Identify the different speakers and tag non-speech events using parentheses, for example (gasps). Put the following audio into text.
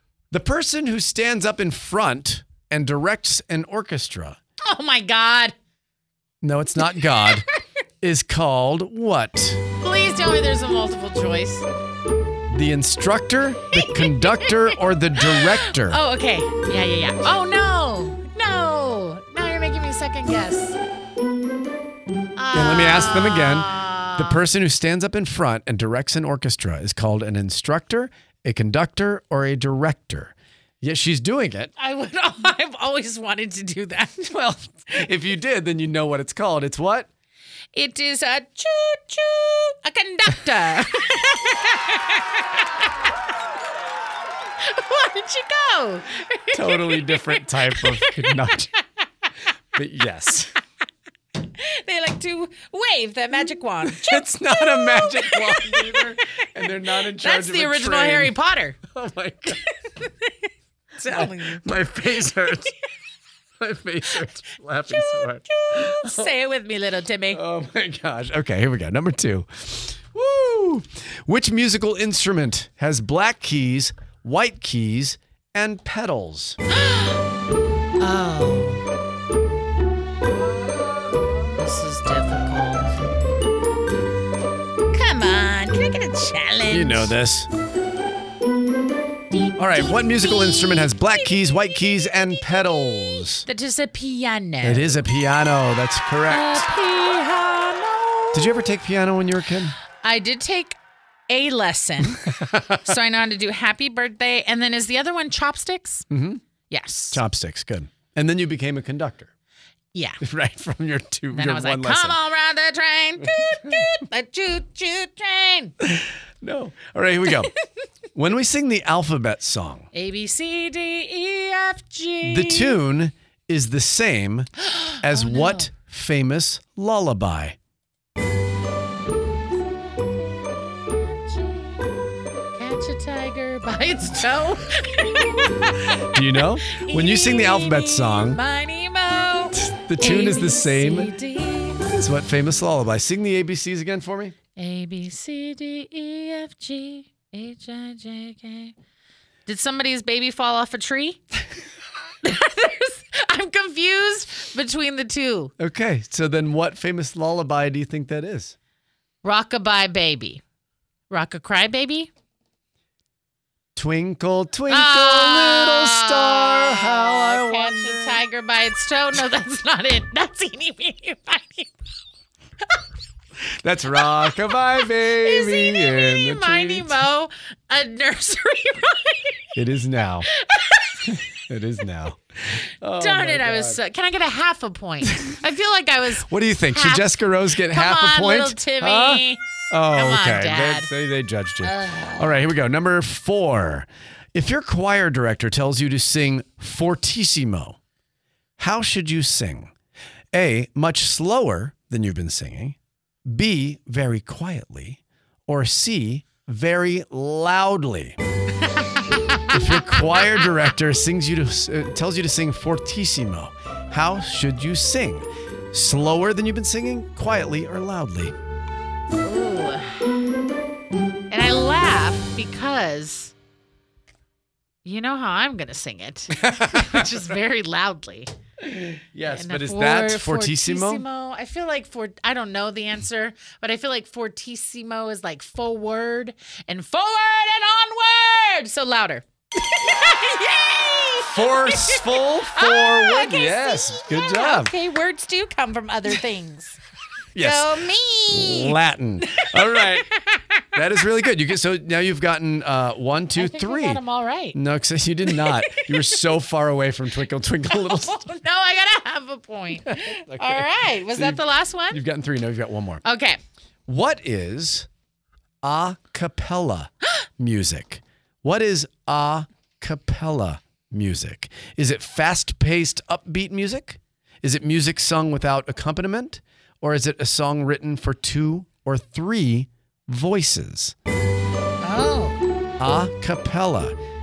Speaker 1: The person who stands up in front and directs an orchestra.
Speaker 2: Oh my God!
Speaker 1: No, it's not
Speaker 2: (laughs)
Speaker 1: God. is called what?
Speaker 2: Please tell me there's a multiple choice.
Speaker 1: The instructor, the conductor, or the director?
Speaker 2: Oh, okay. Yeah, yeah, yeah. Oh no, no! Now you're making me second guess.
Speaker 1: And let me ask them again. The
Speaker 2: Ah.
Speaker 1: person who stands up in front and directs an orchestra is called an instructor, a conductor, or a director. Yet she's doing it.
Speaker 2: I would. (laughs) I've always wanted to do that. (laughs) Well,
Speaker 1: If you did, then you know what it's called. It's what?
Speaker 2: it is a choo choo, a conductor. (laughs) Why did you go?
Speaker 1: Totally different type of conductor. But
Speaker 2: (laughs)
Speaker 1: yes,
Speaker 2: They like to wave their magic wand. Choo.
Speaker 1: it's not a
Speaker 2: (laughs)
Speaker 1: magic wand either, and they're not in charge
Speaker 2: That's
Speaker 1: of
Speaker 2: the
Speaker 1: a
Speaker 2: original
Speaker 1: train.
Speaker 2: Harry Potter.
Speaker 1: (laughs) Oh my god,
Speaker 2: (laughs) Telling you.
Speaker 1: my face hurts. My face hurts. from Laughing so hard.
Speaker 2: Say it with me, little Timmy.
Speaker 1: Oh my gosh. Okay, here we go. Number two. Woo! Woo! Which musical instrument has black keys, white keys, and pedals?
Speaker 2: Oh. This is difficult. Come on, can I get a challenge?
Speaker 1: You know this. All right, what musical instrument has black keys, white keys, and pedals?
Speaker 2: That is a piano.
Speaker 1: It is a piano. That's
Speaker 2: A
Speaker 1: correct.
Speaker 2: piano.
Speaker 1: Did you ever take piano when you were a kid?
Speaker 2: I did take
Speaker 1: (laughs)
Speaker 2: a lesson, so I know how to do happy birthday. And then is the other one chopsticks?
Speaker 1: Mm-hmm.
Speaker 2: Yes.
Speaker 1: Chopsticks, good. And then you became a conductor, (laughs)
Speaker 2: yeah.
Speaker 1: right? From your two,
Speaker 2: Then
Speaker 1: your
Speaker 2: I was like,
Speaker 1: one
Speaker 2: come
Speaker 1: lesson.
Speaker 2: on, ride the train. Toot, toot, the choo choo train.
Speaker 1: No. All right, here
Speaker 2: (laughs)
Speaker 1: we go. when we sing the alphabet song,
Speaker 2: A, B, C, D, E, F, G.
Speaker 1: The tune is the
Speaker 2: (gasps)
Speaker 1: same as
Speaker 2: Oh,
Speaker 1: what famous lullaby?
Speaker 2: Catch a tiger (laughs) by its toe.
Speaker 1: Do you know? when you sing the alphabet song,
Speaker 2: Miney Mo.
Speaker 1: the tune is the same
Speaker 2: same.
Speaker 1: as what famous lullaby. Sing the ABCs again for me.
Speaker 2: A B C D E F G H I J K. Did somebody's baby fall off a tree? (laughs) There's- I'm confused between the two.
Speaker 1: Okay, so then what famous lullaby do you think that is?
Speaker 2: Rockabye baby. Rock a cry baby?
Speaker 1: Twinkle, twinkle, little
Speaker 2: Ah,
Speaker 1: star, how I
Speaker 2: Catch
Speaker 1: wonder.
Speaker 2: a tiger by its toe. No, that's not it. That's (laughs) eeny meeny miny.
Speaker 1: That's rockabye
Speaker 2: (laughs) Is
Speaker 1: baby.
Speaker 2: eeny meeny
Speaker 1: in the
Speaker 2: miny
Speaker 1: tree.
Speaker 2: mo a nursery (laughs) rhyme?
Speaker 1: It is
Speaker 2: (laughs)
Speaker 1: now. (laughs) it is now. Oh,
Speaker 2: Darn
Speaker 1: my
Speaker 2: it! I was.
Speaker 1: God.
Speaker 2: So, can I get a half a point? I feel like I was.
Speaker 1: What do you think? Should
Speaker 2: Half-
Speaker 1: Jessica Rose get
Speaker 2: Come
Speaker 1: half
Speaker 2: on,
Speaker 1: a point?
Speaker 2: little Timmy.
Speaker 1: Huh? Oh,
Speaker 2: Come on,
Speaker 1: okay. They-
Speaker 2: Dad.
Speaker 1: They, they judged you. All right, here we go. Number four. If your choir director tells you to sing fortissimo, how should you sing? A, much slower than you've been singing. B, very quietly. Or C, very
Speaker 2: (laughs)
Speaker 1: loudly. if your choir director sings you to, uh, tells you to sing fortissimo, how should you sing? Slower than you've been singing, quietly, or loudly?
Speaker 2: Ooh. And I laugh because you know how I'm going to sing it,
Speaker 1: (laughs)
Speaker 2: just very loudly.
Speaker 1: Yes,
Speaker 2: And
Speaker 1: but
Speaker 2: a
Speaker 1: is that
Speaker 2: for-
Speaker 1: fortissimo?
Speaker 2: fortissimo? I feel like for I don't know the answer, but I feel like fortissimo is like forward and forward and onward. So (laughs) louder. Yay! (laughs)
Speaker 1: Forceful forward.
Speaker 2: Ah, okay,
Speaker 1: yes,
Speaker 2: see,
Speaker 1: good
Speaker 2: yeah.
Speaker 1: job.
Speaker 2: Okay, words do come from other (laughs) things.
Speaker 1: Yes,
Speaker 2: So me. (laughs)
Speaker 1: Latin. All right, that is really good. You get so now you've gotten uh, one, two,
Speaker 2: I think I
Speaker 1: three.
Speaker 2: got 'em all right.
Speaker 1: No, except (laughs) you did not. You were so far away from Twinkle
Speaker 2: (laughs)
Speaker 1: Twinkle Little Star.
Speaker 2: (laughs) no, I gotta have a
Speaker 1: (laughs)
Speaker 2: point. All right. Was
Speaker 1: So
Speaker 2: that
Speaker 1: you've-
Speaker 2: the last one?
Speaker 1: You've gotten three. No, you've got one more.
Speaker 2: Okay.
Speaker 1: What is a cappella music? What is a cappella music? Is it fast paced, upbeat music? Is it music sung without accompaniment? Or is it a song written for two or three voices?
Speaker 2: Oh.
Speaker 1: A cappella.